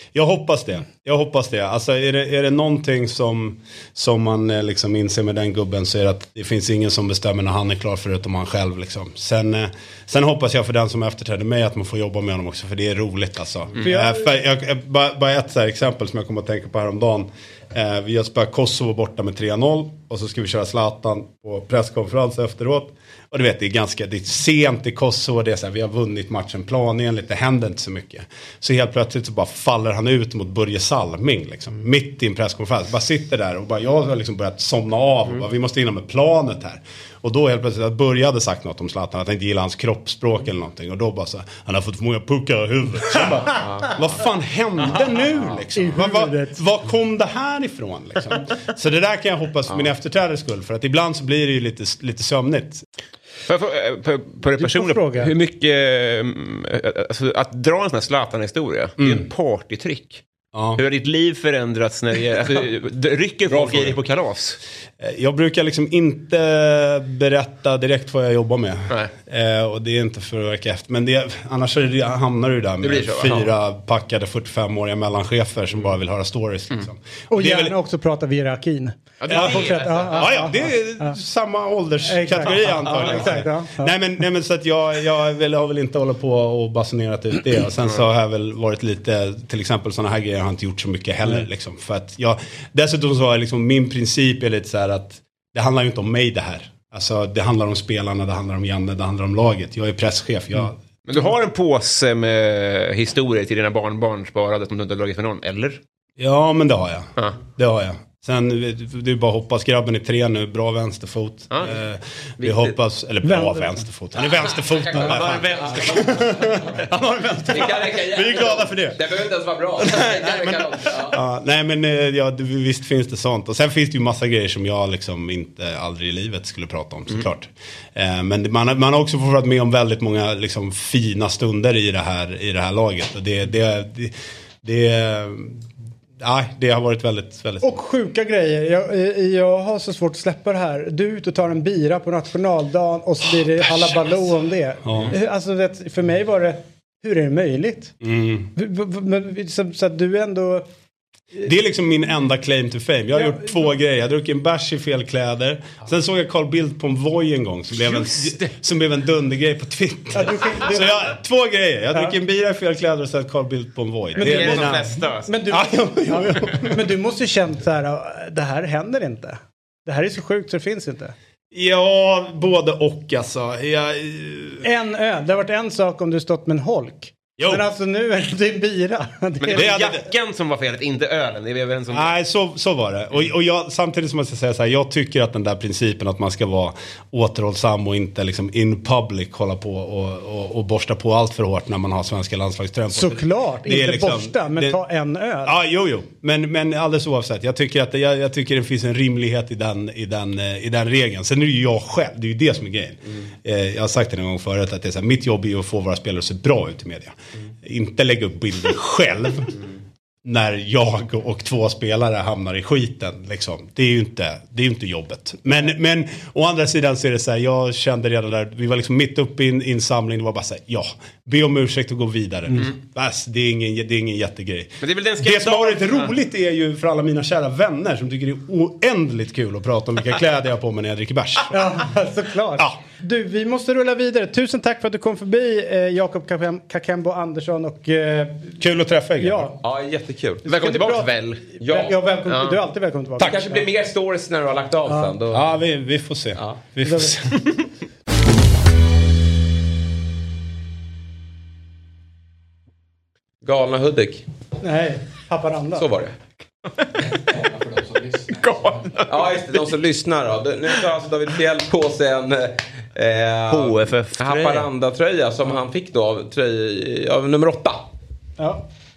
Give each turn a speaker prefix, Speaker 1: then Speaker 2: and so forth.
Speaker 1: Jag hoppas det. Jag hoppas det. Alltså är det, är det någonting som, som man eh, liksom inser med den gubben så är det att det finns ingen som bestämmer när han är klar förutom han själv. Liksom. Sen, eh, sen hoppas jag för den som efterträder mig att man får jobba med honom också för det är roligt alltså.
Speaker 2: För jag-
Speaker 1: Eh, jag, jag, bara, bara ett exempel som jag kommer att tänka på häromdagen. Eh, vi har spelat Kosovo borta med 3-0 och så ska vi köra Zlatan på presskonferens efteråt. Och du vet det är ganska, det är sent i Kosovo, det är så här, vi har vunnit matchen planenligt, det händer inte så mycket. Så helt plötsligt så bara faller han ut mot Börje Salming liksom, mitt i en presskonferens. Bara sitter där och bara, jag har liksom börjat somna av och bara, vi måste in med planet här. Och då helt plötsligt, att Börje hade sagt något om Zlatan, att han inte gillar hans kroppsspråk eller någonting. Och då bara så här, han har fått för många puckar i huvudet. Så jag bara, vad fan hände nu liksom? Vad, vad, var kom det här ifrån liksom? Så det där kan jag hoppas min efterträdares skull. För att ibland så blir det ju lite, lite sömnigt.
Speaker 3: Jag få- eh, på, på det personliga,
Speaker 2: fråga.
Speaker 3: hur mycket... mm, eh, Alltså, att dra en sån här Zlatan-historia, det är ju en partytrick.
Speaker 1: Ja.
Speaker 3: Hur har ditt liv förändrats när det. Alltså, rycker folk i dig på kalas?
Speaker 1: Eh, Jag brukar liksom inte berätta direkt vad jag jobbar med. Eh, och det är inte för att verka efter. Men det, annars det, hamnar du där med fyra packade 45-åriga mellanchefer som bara vill höra stories. Liksom.
Speaker 2: Och
Speaker 1: det är
Speaker 2: gärna
Speaker 1: väl-
Speaker 2: också prata via.
Speaker 3: Ja, det
Speaker 2: Ja, fortsätt. Ja,
Speaker 1: Ja, ja, det är samma ålderskategori antagligen.
Speaker 2: Exakt.
Speaker 1: Nej, men, nej men så att jag, jag vill, har väl inte hållit på och basunerat ut det. Och sen så har jag väl varit lite, till exempel sådana här grejer har jag inte gjort så mycket heller. Liksom, för att jag, dessutom så har jag liksom, min princip är lite så här att det handlar ju inte om mig det här. Alltså det handlar om spelarna, det handlar om Janne, det handlar om laget. Jag är presschef. Jag,
Speaker 3: Men du har en påse med historier till dina barnbarn sparade som du inte har dragit för någon, eller?
Speaker 1: Ja, men det har jag.
Speaker 3: Ja.
Speaker 1: Det har jag. Sen, det är bara att hoppas. Grabben är tre nu, bra vänsterfot.
Speaker 3: Ja.
Speaker 1: Eh, vi hoppas, eller bra
Speaker 2: Vänder-
Speaker 1: vänsterfot. Han är vänsterfot.
Speaker 3: Han har en vänster.
Speaker 1: Han har en vänsterfot. Vi är glada för det.
Speaker 4: Det behöver inte ens vara bra. Räcka långt. Ja.
Speaker 1: Ja, nej men eh, ja, visst finns det sånt. Och sen finns det ju massa grejer som jag liksom inte aldrig i livet skulle prata om såklart. Eh, men man, har- man har också fått vara med om väldigt många liksom, fina stunder i det här, i det här laget. Och det, det, det, det, nej, det har varit väldigt, väldigt
Speaker 2: Och sjuka grejer. Jag, eh, jag har så svårt att släppa det här. Du är ute och tar en bira på nationaldagen och så blir det halabaloo om det.
Speaker 1: Ja.
Speaker 2: Eh, Alltså, vet, för mig var det hur är det möjligt?
Speaker 1: Mm.
Speaker 2: Men, så, så att du ändå...
Speaker 1: Det är liksom min enda claim to fame. Jag har
Speaker 2: Ja.
Speaker 1: gjort två grejer. Jag har druckit en bärs i fel kläder. Sen såg jag Carl Bildt på en Voi en gång som blev en, som blev en dundergrej på Twitter.
Speaker 2: Ja, du fick- du-
Speaker 1: Så jag, två grejer. Jag
Speaker 2: Ja.
Speaker 1: dricker en bira i fel kläder och sett Carl Bildt på en Voi.
Speaker 2: Men
Speaker 3: Det
Speaker 2: det
Speaker 3: är
Speaker 2: är
Speaker 3: de
Speaker 1: mina-
Speaker 3: flesta. alltså.
Speaker 2: Men du,
Speaker 1: Ja, ja, ja, ja.
Speaker 2: men du måste ju känt så här, det här händer inte. Det här är så sjukt så det finns inte.
Speaker 1: Ja, både och alltså. Jag,
Speaker 2: En öl, det har varit en sak om du stått med en holk.
Speaker 1: Jo.
Speaker 2: Men alltså nu är det en bira. Det
Speaker 3: Men det
Speaker 2: är,
Speaker 3: var
Speaker 1: Det
Speaker 3: jackan som var felet, inte ölen. Det är vi överens om.
Speaker 1: Nej, så, så var det. Och, och jag, samtidigt som jag ska säga så här, jag tycker att den där principen att man ska vara återhållsam och inte liksom in public hålla på och, och, och borsta på allt för hårt när man har svenska sig.
Speaker 2: såklart,
Speaker 1: Det är
Speaker 2: inte
Speaker 1: liksom-
Speaker 2: borsta, men
Speaker 1: det-
Speaker 2: ta en öl.
Speaker 1: Ja, jo, jo. Men, men alldeles oavsett. Jag tycker att det, jag, jag tycker det finns en rimlighet i den, i, den, eh, i den regeln. Sen är det ju jag själv, det är ju det som är grejen. Eh, jag har sagt det en gång förut att det är så här, mitt jobb är ju att få våra spelare att se bra ut i media. Inte lägga upp bilder själv. När jag och två spelare hamnar i skiten. Liksom. Det är ju inte, det är inte jobbet. Men, men å andra sidan så är det så här, jag kände redan där, vi var liksom mitt uppe i en insamling, det var bara så här, ja, be om ursäkt och gå vidare. Bas, det, är ingen, det är ingen jättegrej.
Speaker 3: Men det är väl den
Speaker 1: Det som har varit roligt är ju för alla mina kära vänner som tycker det är oändligt kul att prata om vilka kläder jag har på mig när jag dricker bärs.
Speaker 2: Ja, såklart.
Speaker 1: Ja.
Speaker 2: Du, vi måste rulla vidare. Tusen tack för att du kom förbi, eh, Jakob Kakem- Kakembo Andersson och... Eh,
Speaker 1: Kul att träffa er
Speaker 2: ja.
Speaker 4: Ja, jättekul.
Speaker 3: Välkommen tillbaka
Speaker 2: Bra.
Speaker 3: väl.
Speaker 4: Ja.
Speaker 2: ja välkommen,
Speaker 3: Ja.
Speaker 2: Du är alltid välkommen tillbaka.
Speaker 4: Det kanske blir mer stories när du har lagt av sen. Då...
Speaker 1: Ja, vi, vi får se.
Speaker 4: Ja.
Speaker 1: Vi får se.
Speaker 4: Galna Hudik.
Speaker 2: Nej, Haparanda.
Speaker 4: Så var det. Ja, just det. De som lyssnar då. Nu tar alltså David Fjell på sig en eh,
Speaker 3: HFF-tröja.
Speaker 4: Haparanda-tröja som han fick då av, tröj, av nummer åtta.
Speaker 2: Ja.